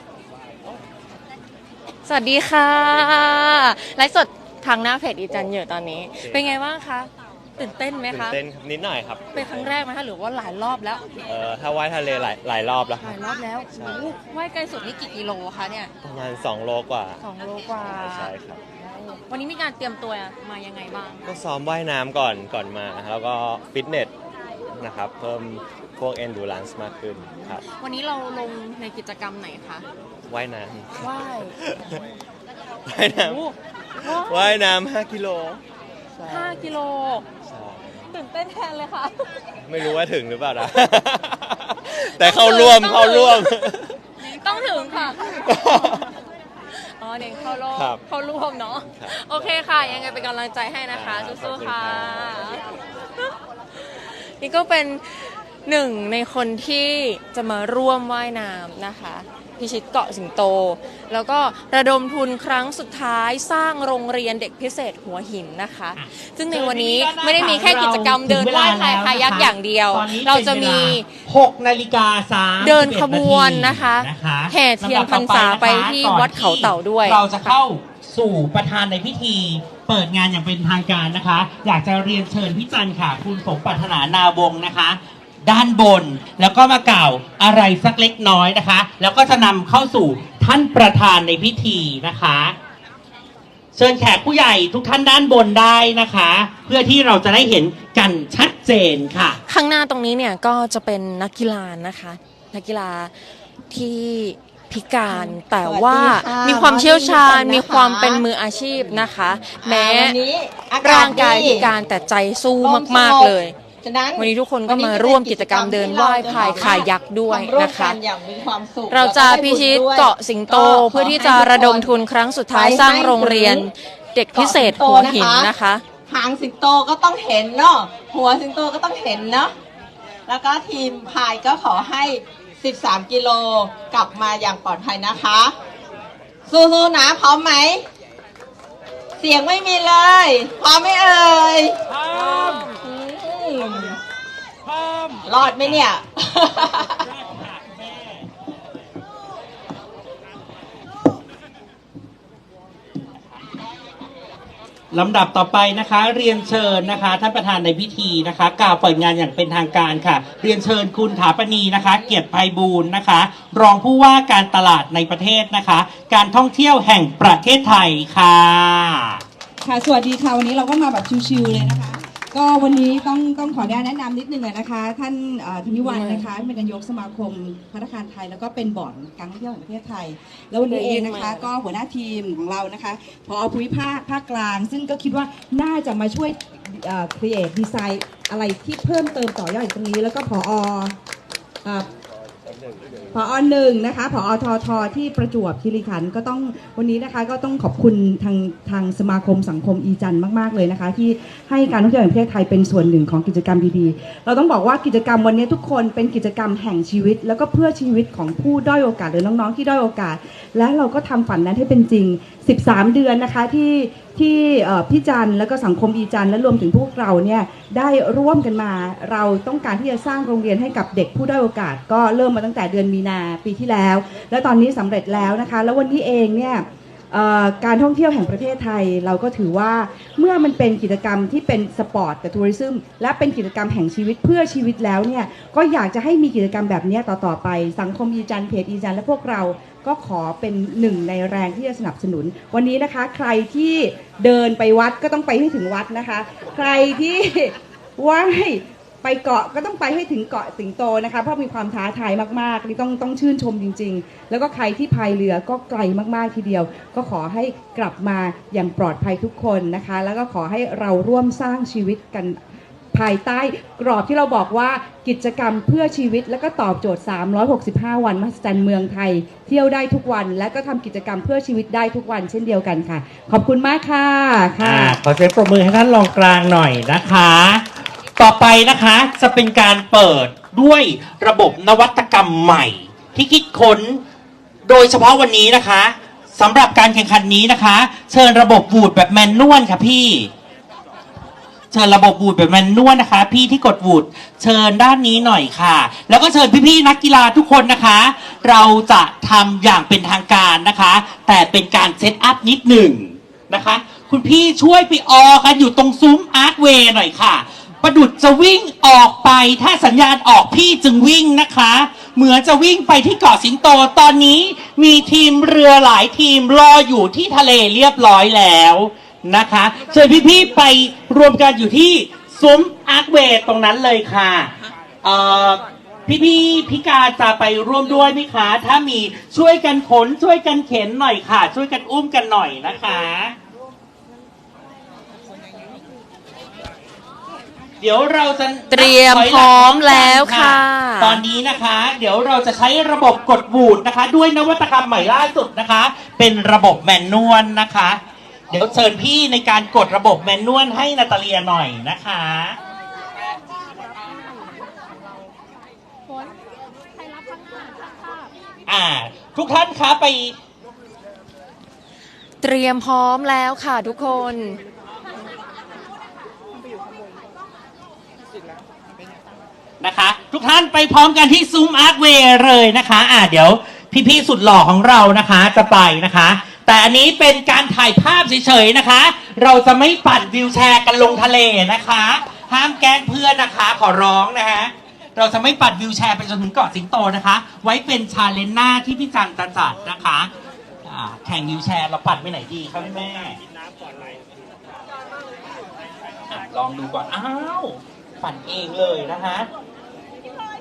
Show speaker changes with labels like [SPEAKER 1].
[SPEAKER 1] สวัสดีค่ะ ไลฟ์สดทางหน้าเพจอีจันอยู่ตอนนี้ เป็นไงบ้างคะ ตื่นเต้นไหม
[SPEAKER 2] ตื่น
[SPEAKER 1] คะ
[SPEAKER 2] เต้นครับนิดหน่อยครับ
[SPEAKER 1] เป็นครั้งแรกไหมคะ หรือว่าหลายรอบแล้ว
[SPEAKER 2] เอ่อถ้าว่ายทะเลหลายหลายรอบแล้ว
[SPEAKER 1] ห
[SPEAKER 2] ครั
[SPEAKER 1] ลา
[SPEAKER 2] บ
[SPEAKER 1] ยรอบแล้ว
[SPEAKER 2] ใช่
[SPEAKER 1] โอ้โหว่ายไกลสุดนี่กี่กิโลคะเนี่ย
[SPEAKER 2] ประมาณ 2 โลกว่า
[SPEAKER 1] สองโลกว่า
[SPEAKER 2] ใช่ครับ
[SPEAKER 1] วันนี้มีการเตรียมตัวมายังไงบ้าง
[SPEAKER 2] ก็ซ้อมว่ายน้ำก่อนก่อนมา แล้วก็ฟิตเนสนะครับ เพิ่ม พวก endurance มากขึ้นครับ
[SPEAKER 1] วันนี้เราลงในกิจกรรมไหนคะ
[SPEAKER 2] ว่ายน้
[SPEAKER 1] ว่ายำ
[SPEAKER 2] ว่ายน้
[SPEAKER 1] โอ้โหำ
[SPEAKER 2] ว่ายน้ำ5กิโล
[SPEAKER 1] ห้ากิโล
[SPEAKER 2] ใช่
[SPEAKER 1] ตื่นเต้นแทนเลยค่ะ
[SPEAKER 2] ไม่รู้ว่าถึงหรือเปล่านะแต่เข้าร่วมเข้าร่วม
[SPEAKER 1] ต้องถึงค่ะอ๋อเน้นเข้ารอบ
[SPEAKER 2] ครับ
[SPEAKER 1] เข้าร่วมเนาะ
[SPEAKER 2] ครับ
[SPEAKER 1] โอเคค่ะ ยังไงเป็นกำลังใจให้นะคะ
[SPEAKER 2] ครับ
[SPEAKER 1] สู้ๆค่ะ
[SPEAKER 2] ขอบคุณ
[SPEAKER 1] นี่ก็เป็น หนึ่งในคนที่จะมาร่วมว่ายน้ำนะคะ พิชิตเกาะสิงโต แล้วก็ระดมทุนครั้งสุดท้ายสร้างโรงเรียนเด็กพิเศษหัวหินนะคะ ซึ่งในวันนี้ไม่ได้มีแค่กิจกรรมเดินว่ายพายคายักอย่างเดียว
[SPEAKER 3] ตอนนี้
[SPEAKER 1] เราจะมี
[SPEAKER 3] 6นาฬิกาสาม
[SPEAKER 1] เดินขบวนนะคะแห่เทียนพรรษาไปที่วัดเขาเต่าด้วย
[SPEAKER 3] เราจะเข้าสู่ประธานในพิธีเปิดงานอย่างเป็นทางการนะคะ อยากจะเรียนเชิญพี่จันค่ะ คุณสมปรารถนานาวงศ์นะคะ ด้านบน แล้วก็มากล่าวอะไรสักเล็กน้อยนะคะ แล้วก็จะนำเข้าสู่ท่านประธานในพิธีนะคะ เชิญแขกผู้ใหญ่ทุกท่านด้านบนได้นะคะ เพื่อที่เราจะได้เห็นกันชัดเจนค่ะ
[SPEAKER 1] ข้างหน้าตรงนี้เนี่ยก็จะเป็นนักกีฬานะคะ นักกีฬาที่พิการแต่ว่า
[SPEAKER 4] สวัสดีค่ะ
[SPEAKER 1] มีความเชี่ยวชาญ
[SPEAKER 4] วันนี้
[SPEAKER 1] มีความ
[SPEAKER 4] นะคะ
[SPEAKER 1] เป็นมืออาชีพนะคะ แม้
[SPEAKER 4] วันนี้อากา
[SPEAKER 1] ร่า
[SPEAKER 4] ศ
[SPEAKER 1] งกาย
[SPEAKER 4] ดี
[SPEAKER 1] พิการแต่ใจสู้
[SPEAKER 4] ลม
[SPEAKER 1] มาก
[SPEAKER 4] สงบ
[SPEAKER 1] ๆเลย
[SPEAKER 4] ฉะนั้น
[SPEAKER 1] วันนี้ทุกคนก็มาร่วมกิจกรรมเดินว่ายพายคายักด้วยนะคะ
[SPEAKER 4] ทำร่วมกัอย่างมีความสุข
[SPEAKER 1] เราจะ
[SPEAKER 4] แล้วก็ได้
[SPEAKER 1] พิชิต
[SPEAKER 4] บุญด้วย
[SPEAKER 1] เกาะสิงโต
[SPEAKER 4] ก็ข
[SPEAKER 1] เพื่อที่จะระดมทุนครั้งสุดท้าย
[SPEAKER 4] ไปให้
[SPEAKER 1] สร้างโรงเรียน
[SPEAKER 4] ถึง
[SPEAKER 1] เด็กพิเศษหัวหินนะคะ
[SPEAKER 4] หางสิงโตก็ต้องเห็นเนาะหัวสิงโตก็ต้องเห็นเนาะแล้วก็ทีมพายก็ขอให้ 13 กิโลกลับมาอย่างปลอดภัยนะคะสู้ๆนะพร้อมไหม เสียงไม่มีเลย พร้อมไหมเอ่ยพร้อม รอดไหมเนี่ย
[SPEAKER 3] พลำดับต่อไปนะคะ เรียนเชิญนะคะ ท่านประธานในพิธีนะคะ กล่าวเปิดงานอย่างเป็นทางการค่ะ เรียนเชิญคุณถาปณีนะคะ เกียรติไพบูลย์นะคะ รองผู้ว่าการตลาดในประเทศนะคะ การท่องเที่ยวแห่งประเทศไทยค่ะ
[SPEAKER 5] ค่ะ สวัสดีค่ะ วันนี้เราก็มาแบบชิวๆเลยนะคะ ก็วันนี้ต้องต้องขออนุญาตแนะนำนิดนึงอะนะคะ ท่านเอ่อธนิวันนะคะเป็นนายกสมาคมพัฒนาคารไทย แล้วก็เป็นบอร์ดการท่องเที่ยวแห่งประเทศไทย แล้ววันนี้เองนะคะ ก็หัวหน้าทีมของเรานะคะพอภูมิภาคภาคกลาง ซึ่งก็คิดว่าน่าจะมาช่วยครีเอทดีไซน์อะไรที่เพิ่มเติมต่อยอดจากตรงนี้ แล้วก็พอเอ่อ พอหนึ่งนะคะพอทอทอที่ประจวบคีรีขันธ์ก็ต้องวันนี้นะคะก็ต้องขอบคุณทางทางสมาคมสังคมอีจันทร์มาก ๆ เลยนะคะ ที่ให้การท่องเที่ยวแห่งประเทศไทยเป็นส่วนหนึ่งของกิจกรรมดีๆ เราต้องบอกว่ากิจกรรมวันนี้ทุกคนเป็นกิจกรรมแห่งชีวิต แล้วก็เพื่อชีวิตของผู้ด้อยโอกาสหรือน้องๆที่ด้อยโอกาส และเราก็ทำฝันนั้นให้เป็นจริง 13 เดือนนะคะที่ ที่พี่จันแล้วก็สังคมอีจันและรวมถึงพวกเราเนี่ยได้ร่วมกันมา เราต้องการที่จะสร้างโรงเรียนให้กับเด็กผู้ด้อยโอกาส ก็เริ่มมาตั้งแต่เดือนมีนาปีที่แล้ว และตอนนี้สำเร็จแล้วนะคะ แล้ววันนี้เองเนี่ยการท่องเที่ยวแห่งประเทศไทยเราก็ถือว่าเมื่อมันเป็นกิจกรรมที่เป็นสปอร์ตกับทัวริซึมและเป็นกิจกรรมแห่งชีวิตเพื่อชีวิตแล้วเนี่ยก็อยากจะให้มีกิจกรรมแบบนี้ต่อๆไป สังคมอีจันเพจอีจันและพวกเรา ก็ขอเป็นหนึ่งในแรงที่จะสนับสนุน วันนี้นะคะ ใครที่เดินไปวัดก็ต้องไปให้ถึงวัดนะคะ ใครที่ไหว้ไปเกาะก็ต้องไปให้ถึงเกาะสิงโตนะคะเพราะมีความท้าทายมากๆนี่ต้องต้องชื่นชมจริง ๆ แล้วก็ใครที่พายเรือก็ไกลมากๆทีเดียว ก็ขอให้กลับมาอย่างปลอดภัยทุกคนนะคะ แล้วก็ขอให้เราร่วมสร้างชีวิตกัน ภายใต้กรอบที่เราบอกว่ากิจกรรมเพื่อชีวิต แล้วก็ตอบโจทย์ 365 วันมหัศจรรย์เมืองไทย เที่ยวได้ทุกวัน และก็ทำกิจกรรมเพื่อชีวิตได้ทุกวันเช่นเดียวกันค่ะ ขอบคุณมากค่ะค่ะ
[SPEAKER 3] อ่าขอเสียงปรบมือให้ท่านรองกลางหน่อยนะคะ ต่อไปนะคะจะเป็นการเปิดด้วยระบบนวัตกรรมใหม่ ที่คิดค้นโดยเฉพาะวันนี้นะคะสำหรับการแข่งขันนี้นะคะ เชิญระบบบูดแบบแมนนวลค่ะพี่ เชิญระบบบูดแบบแมนนวลนะคะ พี่ที่กดบูดเชิญด้านนี้หน่อยค่ะ แล้วก็เชิญพี่ๆนักกีฬาทุกคนนะคะ เราจะทำอย่างเป็นทางการนะคะ แต่เป็นการเซตอัพนิดหนึ่งนะคะ คุณพี่ช่วยไปออกันอยู่ตรงซุ้มอาร์ตเวย์หน่อยค่ะ ประดุดจะวิ่งออกไปถ้าสัญญาณออกพี่จึงวิ่งนะคะ เหมือนจะวิ่งไปที่เกาะสิงโตตอนนี้มีทีมเรือหลายทีมรออยู่ที่ทะเลเรียบร้อยแล้ว นะคะเชิญพี่ๆไปรวมกันอยู่ที่ซุ้มอาร์คเวย์ตรงนั้นเลยค่ะเอ่อพี่ๆพิการจะไปร่วมด้วยไหมคะ ถ้ามีช่วยกันขนช่วยกันเข็นหน่อยค่ะ ช่วยกันอุ้มกันหน่อยนะคะ เดี๋ยวเราจะ
[SPEAKER 1] เตรียมพร้อมแล้วค่ะ
[SPEAKER 3] ตอนนี้นะคะ เดี๋ยวเราจะใช้ระบบกดบูดนะคะ ด้วยนวัตกรรมใหม่ล่าสุดนะคะ เป็นระบบแมนนวลนะคะ เดี๋ยวเชิญพี่ในการกดระบบแมนนวลให้นาตาเลียหน่อยนะคะอ่า ทุกท่านคะไป
[SPEAKER 1] เตรียมพร้อมแล้วค่ะทุกคน
[SPEAKER 3] นะคะ ทุกท่านไปพร้อมกันที่ซูมอาร์คเวย์เลยนะคะ อ่าเดี๋ยวพี่ๆสุดหล่อของเรานะคะ จะไปนะคะ แต่อันนี้เป็นการถ่ายภาพเฉยๆนะคะ เราจะไม่ปั่นวิวแชร์กันลงทะเลนะคะ ห้ามแกล้งเพื่อนนะคะขอร้องนะคะเราจะไม่ปั่นวิวแชร์ไปจนถึงเกาะสิงโตนะคะ ไว้เป็นชาเลนจ์หน้าที่พี่จันจะจัดนะคะอ่าแข่งวิวแชร์เราปั่นไปไหนดีครับแม่อะลองดูก่อน อ้าวปั่นเองเลยนะคะ